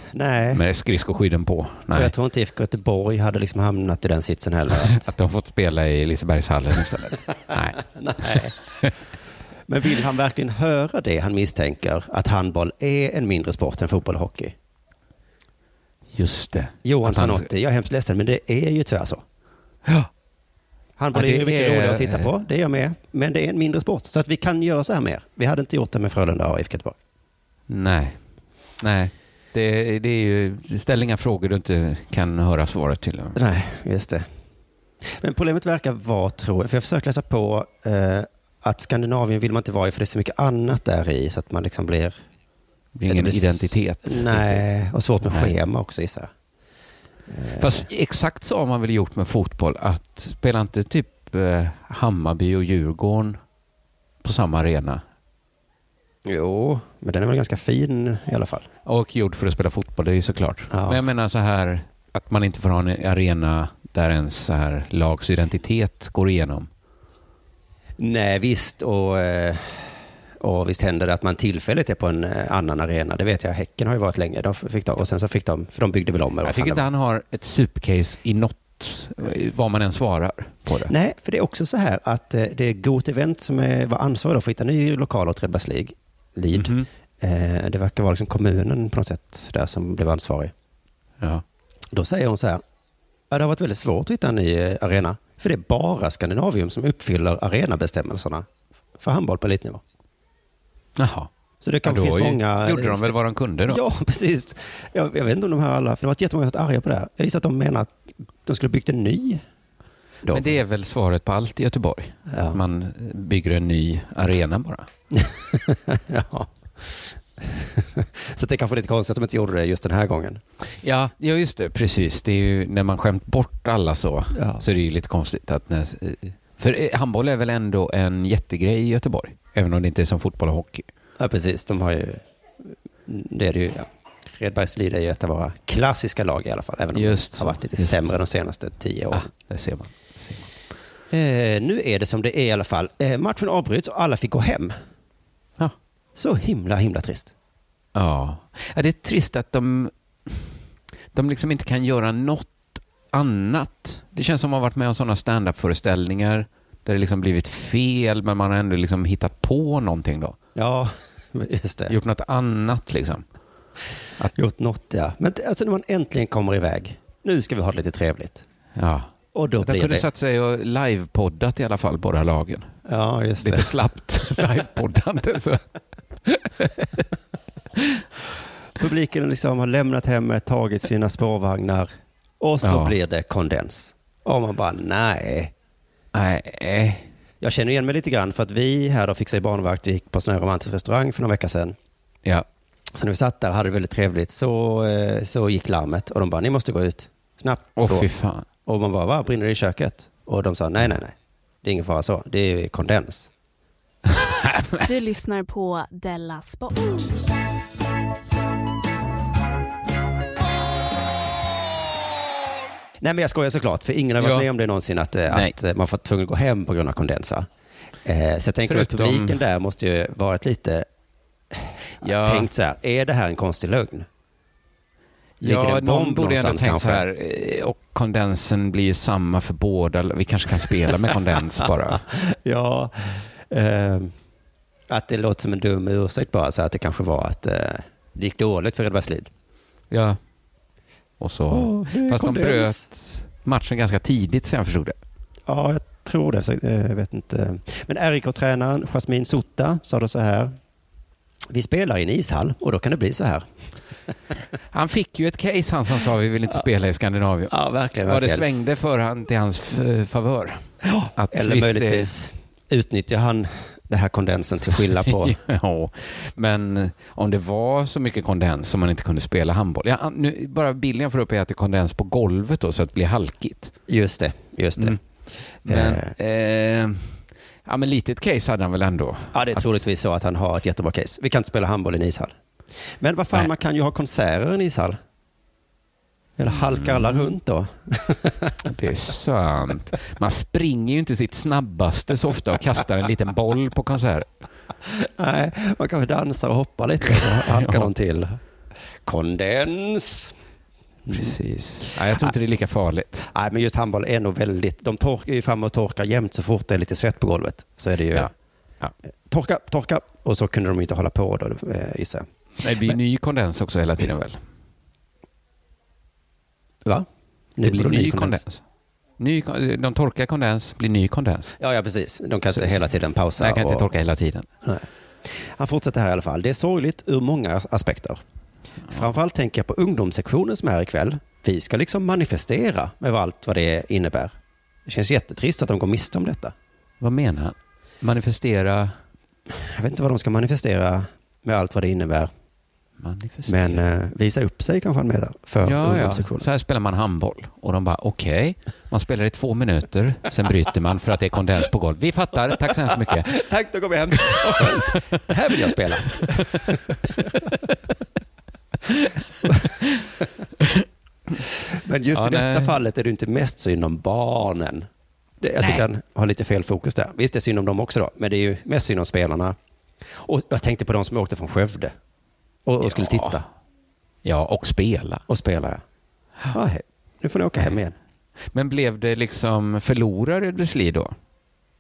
Nej, med skridskoskydden på. och Nej. jag tror inte IFK Göteborg hade liksom hamnat i den sitsen heller. Att de fått spela i Lisebergshallen istället. nej. Nej. Men vill han verkligen höra det han misstänker, att handboll är en mindre sport än fotboll och hockey? Just det. Johan Zanotti, jag är hemskt ledsen, men det är ju tyvärr så. Ja. Handboll Ja, är ju mycket är- roligare att titta på, det är jag med. Men det är en mindre sport, så att vi kan göra så här mer. Vi hade inte gjort det med Frölunda och IFK Göteborg. Nej. Nej. Det, det är ju... Ställ inga frågor du inte kan höra svaret till. Nej, just det. Men problemet verkar vara, tror jag, för jag försöker läsa på eh, att Skandinavien vill man inte vara i för det är så mycket annat där i så att man liksom blir... Det blir ingen det blir identitet. Nej, och svårt med Nej. schema också gissar jag. Fast exakt så har man väl gjort med fotboll. Att spela inte typ eh, Hammarby och Djurgården på samma arena. Jo, men den är väl ganska fin i alla fall. Och gjord för att spela fotboll, det är ju såklart. Ja. Men jag menar så här att man inte får ha en arena där ens så här lags identitet går igenom. Nej, visst. Och, eh, och visst händer det att man tillfälligt är på en eh, annan arena. Det vet jag. Häcken har ju varit länge. De fick de, och sen så fick de, för de byggde väl om. Jag tycker inte han har ett supercase i något eh, vad man än svarar på det. Nej, för det är också så här att det är Got Event som är, var ansvarig för att hitta ny lokal åt League. Lead. Mhm. Eh, det verkar vara liksom kommunen på något sätt där som blev ansvarig. Ja. Då säger hon så här, ja, det har varit väldigt svårt att hitta en ny arena. För det är bara Skandinavium som uppfyller arenabestämmelserna för handboll på elitnivå. Jaha. Så det Ja, kanske då finns många... gjorde de väl vad de kunde då? Ja, precis. Jag, jag vet inte om de här alla, för det var jättemånga som var arga på det här. Jag gissar att de menar att de skulle byggt en ny. Då. Men det är väl svaret på allt i Göteborg? Ja. Att man bygger en ny arena bara. ja. Så det är kanske lite konstigt att de inte gjorde det just den här gången. Ja, ja just det. Precis. Det är ju när man skämt bort alla så, Ja. så är det ju lite konstigt att när, För eh, handboll är väl ändå en jättegrej i Göteborg? Även om det inte är som fotboll och hockey. Ja, precis. De har ju... Det är det ju, ja. Redbergs Lid är ju ett av våra klassiska lag i alla fall. Även om Just de så, har varit lite sämre så. de senaste tio Ah, åren. det ser man. Det ser man. Eh, nu är det som det är i alla fall. Eh, matchen avbryts och alla fick gå hem. Så himla, himla trist. Ja. ja, det är trist att de, de liksom inte kan göra något annat. Det känns som att man har varit med om sådana stand-up-föreställningar där det liksom blivit fel, men man har ändå liksom hittat på någonting då. Ja, just det. Gjort något annat liksom. Att, Gjort något, ja. Men alltså när man äntligen kommer iväg. Nu ska vi ha det lite trevligt. ja. Och då De blir kunde det... satt sig och livepoddat i alla fall, båda lagen. Ja, just Lite det. slappt livepoddande. Så. Publiken liksom har lämnat hemmet, tagit sina spårvagnar och så Ja. blir det kondens. Och man bara, nej. Nej. Jag känner igen mig lite grann för att vi här då fixade barnvakt och gick på sån här romantisk restaurang för några veckor sedan. Ja. Så när vi satt där och hade det väldigt trevligt så, eh, så gick larmet och de bara, ni måste gå ut snabbt. Åh då. fy fan. Och man bara, va, brinner det i köket? Och de sa, nej, nej, nej. Det är ingen fara så. Det är kondens. Du lyssnar på Della Sport. Nej, men jag skojar såklart, för ingen har varit Ja. med om det någonsin att, eh, att eh, man får tvungen att gå hem på grund av kondens. Va? Eh, så jag tänker att Förutom- publiken där måste ju varit lite Ja. tänkt så här, är det här en konstig lögn? Ligger Ja, en någon bomb borde ändå någonstans tänkt så kanske? här, eh, och kondensen blir samma för båda. Vi kanske kan spela med kondens bara. Ja, eh, att det låter som en dum ursäkt bara, så att det kanske var att eh, det gick dåligt för Redbergslid. Ja. Och så. Det är Fast de bröt matchen ganska tidigt, så jag förstod det. Ja, jag tror det. Så, eh, Jag vet inte. Men RIK-tränaren Jasmin Sota sa då så här. Vi spelar i en ishall och då kan det bli så här. Han fick ju ett case, han som sa vi vill inte spela i Skandinavien. Ja, verkligen. Ja, det verkligen. svängde för han till hans favör. Ja, Att eller visst, möjligtvis utnyttjar han det här kondensen till skillnad på... ja, men om det var så mycket kondens som man inte kunde spela handboll. Ja, nu, bara bilden jag får upp är att det är kondens på golvet då, så att det blir halkigt. Just det, just det. Mm. Men, eh, ja, men litet case hade han väl ändå. Ja, det är Att- troligtvis så att han har ett jättebra case. Vi kan inte spela handboll i en ishall. Men vad fan, Nej. man kan ju ha konserter i en ishall. Eller halkar alla Mm. runt då? Det är sant. Man springer ju inte sitt snabbaste så ofta och kastar en liten boll på konsert. Nej, man kanske dansar och hoppar lite och så halkar Ja. de till. Kondens! Precis. Ja, jag tror inte det är lika farligt. Nej, men just handboll är nog väldigt... De torkar ju fram och torkar jämt så fort det är lite svett på golvet. Så är det ju... Ja. Ja. Torka, torka. Och så kunde de inte hålla på då, eh, gissar jag. Nej, Det blir ny kondens också hela tiden väl? Va? Det blir ny kondens. Ny, de torkar kondens, blir ny kondens. Ja, ja, precis. De kan inte Så- hela tiden pausa. Jag kan inte och- torka hela tiden. Nej. Han fortsätter här i alla fall. Det är sorgligt ur många aspekter. Framförallt tänker jag på ungdomssektionen som är här ikväll. Vi ska liksom manifestera med allt vad det innebär. Det känns jättetrist att de går miste om detta. Vad menar han? Manifestera? Jag vet inte vad de ska manifestera med allt vad det innebär. Manifestera. Men eh, visa upp sig kanske han menar för Ja, ja. Så här spelar man handboll. Och de bara, okej. Man spelar i två minuter, sen bryter man för att det är kondens på golv. Vi fattar, tack så hemskt mycket. Tack, då går vi hem. Det här vill jag spela. Men just Ja, i detta nej. fallet är det inte mest synd om barnen. Det, jag Nej. tycker han har lite fel fokus där. Visst, det är synd om dem också då, men det är ju mest synd om spelarna. Och jag tänkte på de som åkte från Skövde och, och skulle Ja. titta Ja, och spela. och spela. Ja, hej. Nu får ni åka hem igen. Men blev det liksom förlorare Ödesli då?